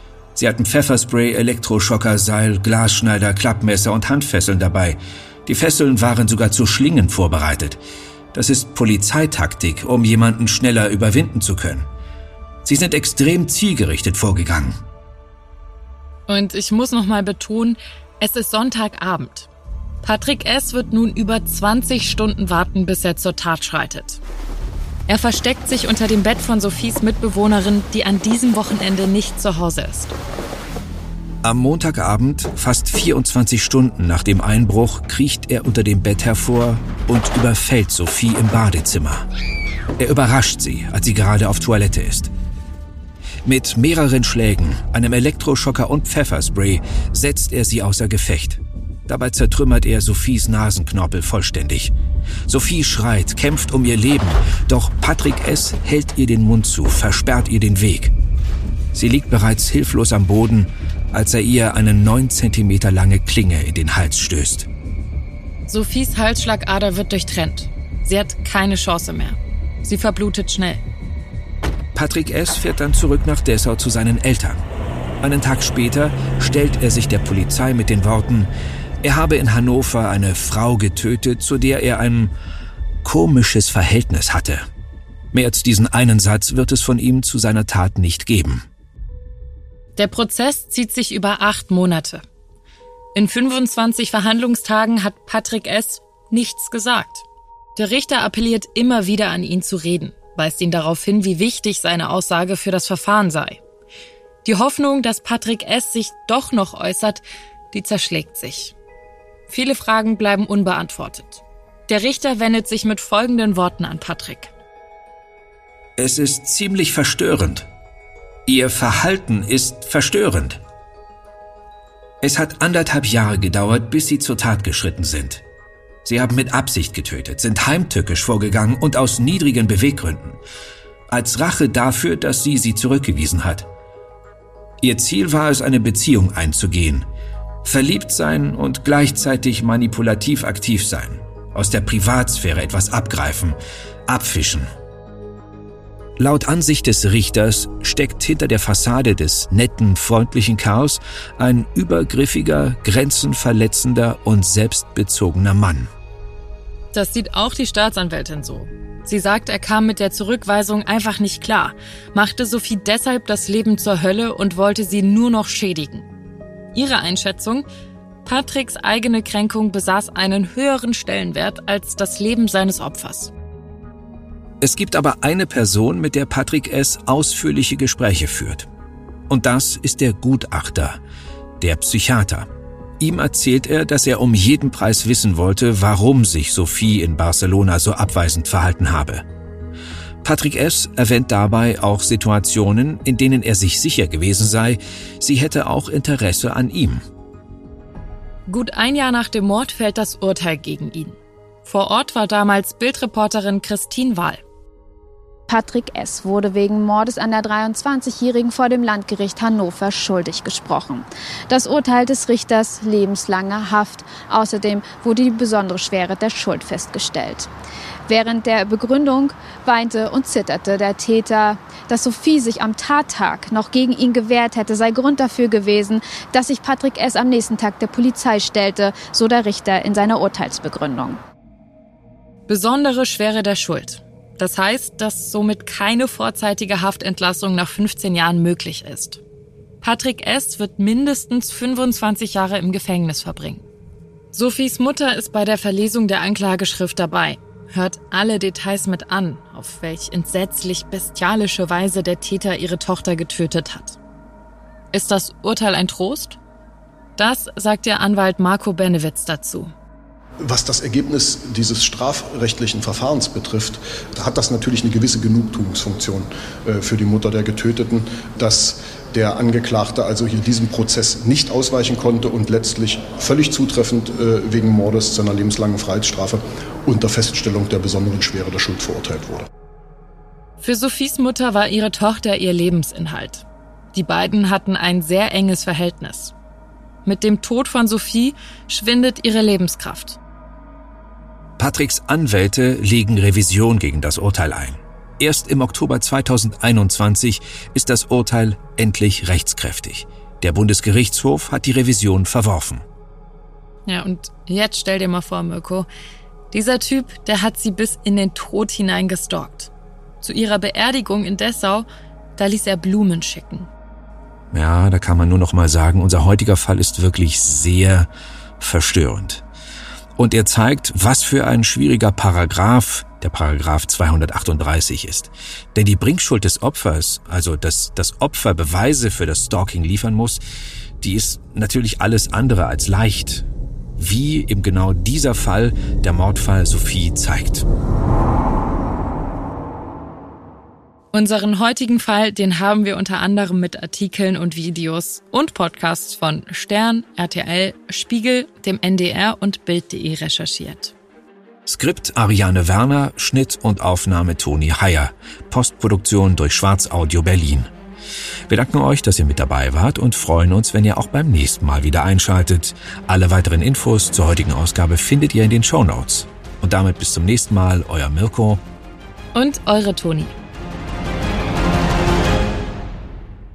Sie hatten Pfefferspray, Elektroschocker, Seil, Glasschneider, Klappmesser und Handfesseln dabei. Die Fesseln waren sogar zu Schlingen vorbereitet. Das ist Polizeitaktik, um jemanden schneller überwinden zu können. Sie sind extrem zielgerichtet vorgegangen. Und ich muss noch mal betonen, es ist Sonntagabend. Patrick S. wird nun über 20 Stunden warten, bis er zur Tat schreitet. Er versteckt sich unter dem Bett von Sophies Mitbewohnerin, die an diesem Wochenende nicht zu Hause ist. Am Montagabend, fast 24 Stunden nach dem Einbruch, kriecht er unter dem Bett hervor und überfällt Sophie im Badezimmer. Er überrascht sie, als sie gerade auf Toilette ist. Mit mehreren Schlägen, einem Elektroschocker und Pfefferspray setzt er sie außer Gefecht. Dabei zertrümmert er Sophies Nasenknorpel vollständig. Sophie schreit, kämpft um ihr Leben, doch Patrick S. hält ihr den Mund zu, versperrt ihr den Weg. Sie liegt bereits hilflos am Boden, als er ihr eine neun Zentimeter lange Klinge in den Hals stößt. Sophies Halsschlagader wird durchtrennt. Sie hat keine Chance mehr. Sie verblutet schnell. Patrick S. fährt dann zurück nach Dessau zu seinen Eltern. Einen Tag später stellt er sich der Polizei mit den Worten, er habe in Hannover eine Frau getötet, zu der er ein komisches Verhältnis hatte. Mehr als diesen einen Satz wird es von ihm zu seiner Tat nicht geben. Der Prozess zieht sich über acht Monate. In 25 Verhandlungstagen hat Patrick S. nichts gesagt. Der Richter appelliert immer wieder an ihn zu reden, weist ihn darauf hin, wie wichtig seine Aussage für das Verfahren sei. Die Hoffnung, dass Patrick S. sich doch noch äußert, die zerschlägt sich. Viele Fragen bleiben unbeantwortet. Der Richter wendet sich mit folgenden Worten an Patrick. Es ist ziemlich verstörend. Ihr Verhalten ist verstörend. Es hat anderthalb Jahre gedauert, bis Sie zur Tat geschritten sind. Sie haben mit Absicht getötet, sind heimtückisch vorgegangen und aus niedrigen Beweggründen. Als Rache dafür, dass sie sie zurückgewiesen hat. Ihr Ziel war es, eine Beziehung einzugehen, Verliebt sein und gleichzeitig manipulativ aktiv sein. Aus der Privatsphäre etwas abgreifen, abfischen. Laut Ansicht des Richters steckt hinter der Fassade des netten, freundlichen Chaos ein übergriffiger, grenzenverletzender und selbstbezogener Mann. Das sieht auch die Staatsanwältin so. Sie sagt, er kam mit der Zurückweisung einfach nicht klar, machte Sophie deshalb das Leben zur Hölle und wollte sie nur noch schädigen. Ihre Einschätzung? Patricks eigene Kränkung besaß einen höheren Stellenwert als das Leben seines Opfers. Es gibt aber eine Person, mit der Patrick S. ausführliche Gespräche führt. Und das ist der Gutachter, der Psychiater. Ihm erzählt er, dass er um jeden Preis wissen wollte, warum sich Sophie in Barcelona so abweisend verhalten habe. Patrick S. erwähnt dabei auch Situationen, in denen er sich sicher gewesen sei, sie hätte auch Interesse an ihm. Gut ein Jahr nach dem Mord fällt das Urteil gegen ihn. Vor Ort war damals Bildreporterin Christine Wahl. Patrick S. wurde wegen Mordes an der 23-Jährigen vor dem Landgericht Hannover schuldig gesprochen. Das Urteil des Richters lebenslange Haft. Außerdem wurde die besondere Schwere der Schuld festgestellt. Während der Begründung weinte und zitterte der Täter. Dass Sophie sich am Tattag noch gegen ihn gewehrt hätte, sei Grund dafür gewesen, dass sich Patrick S. am nächsten Tag der Polizei stellte, so der Richter in seiner Urteilsbegründung. Besondere Schwere der Schuld. Das heißt, dass somit keine vorzeitige Haftentlassung nach 15 Jahren möglich ist. Patrick S. wird mindestens 25 Jahre im Gefängnis verbringen. Sophies Mutter ist bei der Verlesung der Anklageschrift dabei hört alle Details mit an, auf welch entsetzlich bestialische Weise der Täter ihre Tochter getötet hat. Ist das Urteil ein Trost? Das sagt der Anwalt Marco Benewitz dazu. Was das Ergebnis dieses strafrechtlichen Verfahrens betrifft, hat das natürlich eine gewisse Genugtuungsfunktion äh, für die Mutter der Getöteten, dass der Angeklagte also hier diesem Prozess nicht ausweichen konnte und letztlich völlig zutreffend äh, wegen Mordes zu einer lebenslangen Freiheitsstrafe unter Feststellung der besonderen Schwere der Schuld verurteilt wurde. Für Sophies Mutter war ihre Tochter ihr Lebensinhalt. Die beiden hatten ein sehr enges Verhältnis. Mit dem Tod von Sophie schwindet ihre Lebenskraft. Patricks Anwälte legen Revision gegen das Urteil ein. Erst im Oktober 2021 ist das Urteil endlich rechtskräftig. Der Bundesgerichtshof hat die Revision verworfen. Ja, und jetzt stell dir mal vor, Mirko, dieser Typ, der hat sie bis in den Tod hinein gestalkt. Zu ihrer Beerdigung in Dessau, da ließ er Blumen schicken. Ja, da kann man nur noch mal sagen, unser heutiger Fall ist wirklich sehr verstörend. Und er zeigt, was für ein schwieriger Paragraph der Paragraph 238 ist. Denn die Bringschuld des Opfers, also dass das Opfer Beweise für das Stalking liefern muss, die ist natürlich alles andere als leicht. Wie eben genau dieser Fall, der Mordfall Sophie, zeigt. Unseren heutigen Fall, den haben wir unter anderem mit Artikeln und Videos und Podcasts von Stern, RTL, Spiegel, dem NDR und Bild.de recherchiert. Skript Ariane Werner, Schnitt und Aufnahme Toni Heyer, Postproduktion durch Schwarz Audio Berlin. Wir danken euch, dass ihr mit dabei wart und freuen uns, wenn ihr auch beim nächsten Mal wieder einschaltet. Alle weiteren Infos zur heutigen Ausgabe findet ihr in den Show Notes. Und damit bis zum nächsten Mal, euer Mirko und eure Toni.